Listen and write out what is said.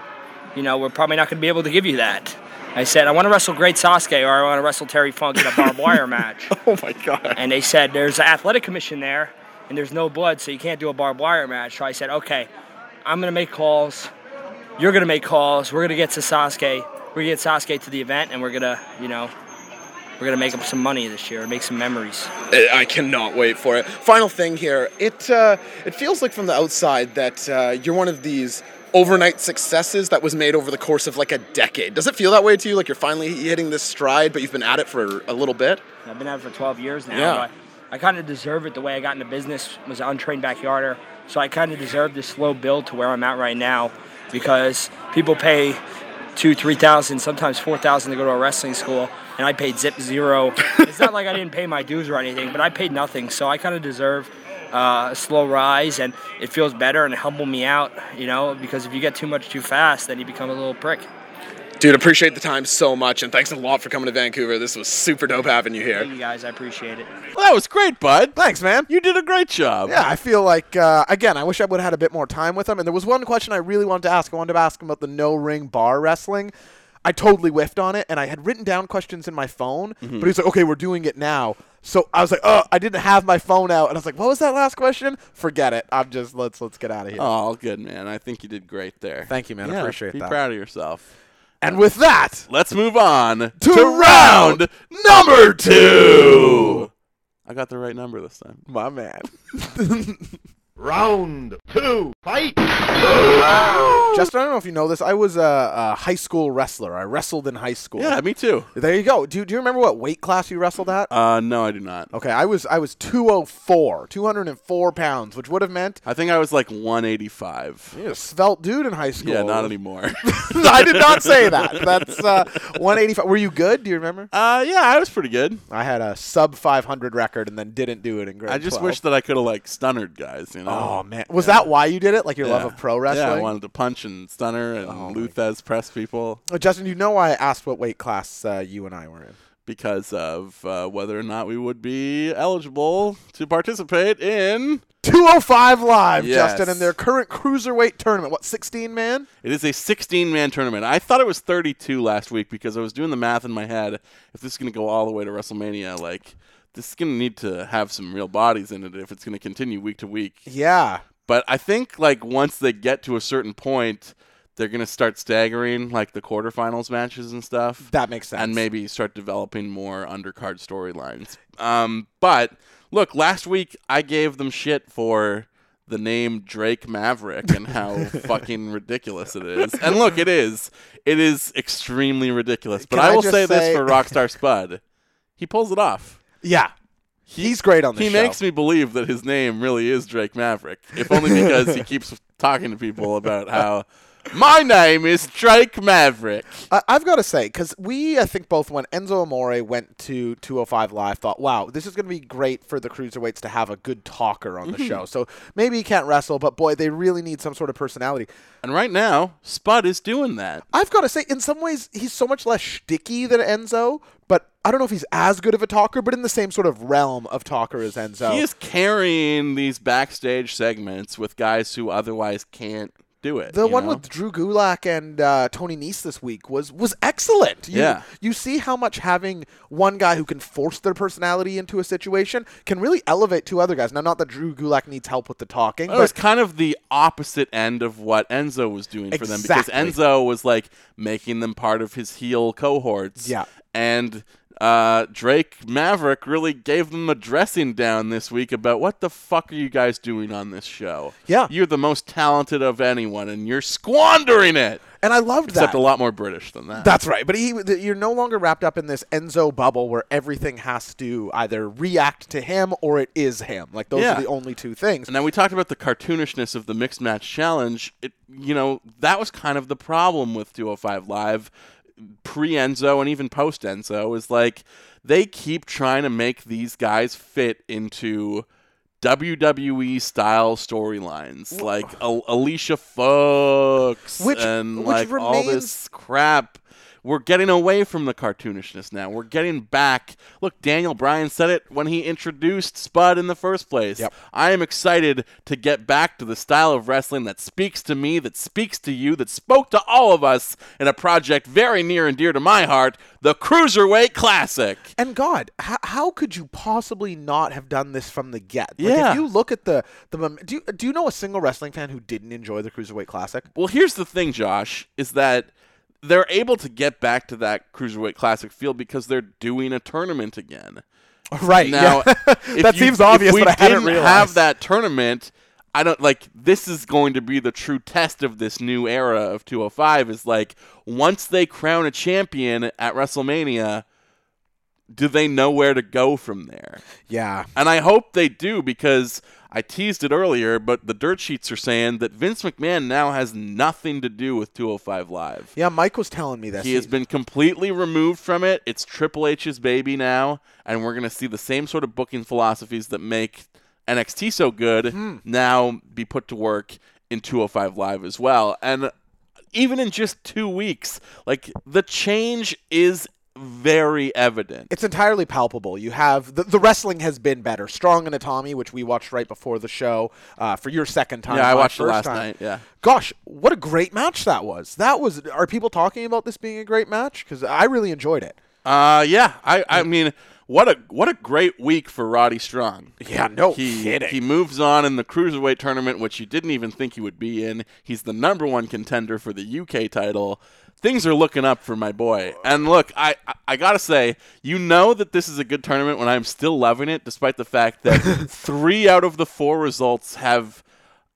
You know we're probably not going to be able to give you that." I said, "I want to wrestle Great Sasuke, or I want to wrestle Terry Funk in a barbed wire match." Oh my god. And they said, "There's an athletic commission there, and there's no blood, so you can't do a barbed wire match." So I said, "Okay, I'm going to make calls. You're going to make calls. We're going to get to Sasuke. We're going to get Sasuke to the event, and we're going to, you know." We're gonna make him some money this year, make some memories. I I cannot wait for it. Final thing here. It uh, it feels like from the outside that uh, you're one of these overnight successes that was made over the course of like a decade. Does it feel that way to you? Like you're finally hitting this stride, but you've been at it for a little bit. I've been at it for 12 years now. Yeah. but I kind of deserve it the way I got into business, was an untrained backyarder. So I kind of deserve this slow build to where I'm at right now because people pay two, 3,000, sometimes 4,000 to go to a wrestling school. And I paid zip zero. it's not like I didn't pay my dues or anything, but I paid nothing. So I kind of deserve uh, a slow rise and it feels better and it humbled me out, you know, because if you get too much too fast, then you become a little prick. Dude, appreciate the time so much, and thanks a lot for coming to Vancouver. This was super dope having you here. Thank you guys, I appreciate it. Well, that was great, bud. Thanks, man. You did a great job. Yeah, I feel like uh, again, I wish I would have had a bit more time with him. And there was one question I really wanted to ask. I wanted to ask him about the no ring bar wrestling. I totally whiffed on it, and I had written down questions in my phone. But he's like, "Okay, we're doing it now." So I was like, "Oh, I didn't have my phone out," and I was like, "What was that last question? Forget it. I'm just let's let's get out of here." Oh, good man. I think you did great there. Thank you, man. I Yeah, appreciate be that. proud of yourself. and with that, Let's move on to, round round number two. I got the right number this time. my man, Round two. Fight. Justin, I don't know if you know this. I was a, a high school wrestler. I wrestled in high school. Yeah, me too. There you go. Do, do you remember what weight class you wrestled at? Uh, no, I do not. Okay, I was I was 204, 204 pounds, which would have meant I think I was like 185. you're a svelte dude in high school. Yeah, not anymore. I did not say that. That's uh, 185. Were you good? Do you remember? uh, yeah, I was pretty good. I had a sub 500 record and then didn't do it in grade. I just 12. wish that I could have like stunnered guys. You know. Oh man, was that why you did it? Like your love of pro wrestling? Oh, Yeah, I wanted to punch and stunner and Luthez press people Uh, Justin, you know why I asked what weight class uh, you and I were in. because of uh, whether or not we would be eligible to participate in. 205 live, Yes. Justin, in their current cruiserweight tournament. What 16 man? It is a 16 man tournament. I thought it was 32 last week because I was doing the math in my head. If this is going to go all the way to WrestleMania, like this is going to need to have some real bodies in it if it's going to continue week to week. Yeah. But I think like once they get to a certain point, they're gonna start staggering like the quarterfinals matches and stuff. That makes sense. And maybe start developing more undercard storylines. Um, but look, last week I gave them shit for the name Drake Maverick and how fucking ridiculous it is. And look, it is. It is extremely ridiculous. But Can I I will just say this say- for Rockstar Spud. He pulls it off. Yeah. He's great on this He show. makes me believe that his name really is Drake Maverick, if only because he keeps talking to people about how My name is Drake Maverick. I, I've got to say, because we, I think, both when Enzo Amore went to 205 Live, thought, wow, this is going to be great for the cruiserweights to have a good talker on the Mm-hmm. show. So maybe he can't wrestle, but boy, they really need some sort of personality. And right now, Spud is doing that. I've got to say, in some ways, he's so much less shticky than Enzo, but I don't know if he's as good of a talker, but in the same sort of realm of talker as Enzo. He is carrying these backstage segments with guys who otherwise can't do it. The you one know? with Drew Gulak and uh, Tony Nese this week was was excellent. You, Yeah. you see how much having one guy who can force their personality into a situation can really elevate two other guys. Now, not that Drew Gulak needs help with the talking, It was but kind of the opposite end of what Enzo was doing for them because Exactly. Enzo was like making them part of his heel cohorts. Yeah. And uh, Drake Maverick really gave them a dressing down this week about what the fuck are you guys doing on this show? Yeah. You're the most talented of anyone and you're squandering it. and I loved Except a that. lot more British than that. That's right, but he, th- you're no longer wrapped up in this Enzo bubble where everything has to either react to him or it is him. Like those Yeah. are the only two things. And then we talked about the cartoonishness of the mixed match challenge. It, you know, that was kind of the problem with 205 Live pre Enzo and even post Enzo is like they keep trying to make these guys fit into WWE style storylines, like Al- Alicia Fox Which- and which like all this remains- crap. We're getting away from the cartoonishness now. We're getting back. Look, Daniel Bryan said it when he introduced Spud in the first place. Yep. I am excited to get back to the style of wrestling that speaks to me, that speaks to you, that spoke to all of us in a project very near and dear to my heart the Cruiserweight Classic. And God, how, how could you possibly not have done this from the get? Like, Yeah. If you look at the the mom- do you, do you know a single wrestling fan who didn't enjoy the Cruiserweight Classic? Well, here's the thing, Josh, is that they're able to get back to that Cruiserweight Classic feel because they're doing a tournament again. Right. Now, if that you- seems obvious, If we but I didn't hadn't realized. have that tournament, I don't like. This is going to be the true test of this new era of 205. Is like once they crown a champion at WrestleMania, do they know where to go from there? Yeah. And I hope they do because I teased it earlier, but the dirt sheets are saying that Vince McMahon now has nothing to do with 205 Live. Yeah. Mike was telling me this. He has been completely removed from it. It's Triple H's baby now, and we're going to see the same sort of booking philosophies that make NXT so good now be put to work in 205 Live as well. And even in just two weeks, like the change is very evident. It's entirely palpable. You have the, the wrestling has been better. Strong Anatomy, which we watched right before the show uh, for your second time. Yeah, I my watched it first last time. night, yeah. Gosh, what a great match that was. That was. Are people talking about this being a great match? Because I really enjoyed it. Uh, yeah, I, I mean, what a what a great week for Roddy Strong. Yeah, no he, kidding. He moves on in the cruiserweight tournament, which you didn't even think he would be in. He's the number one contender for the UK title. Things are looking up for my boy. And look, I, I, I gotta say, you know that this is a good tournament when I'm still loving it, despite the fact that three out of the four results have,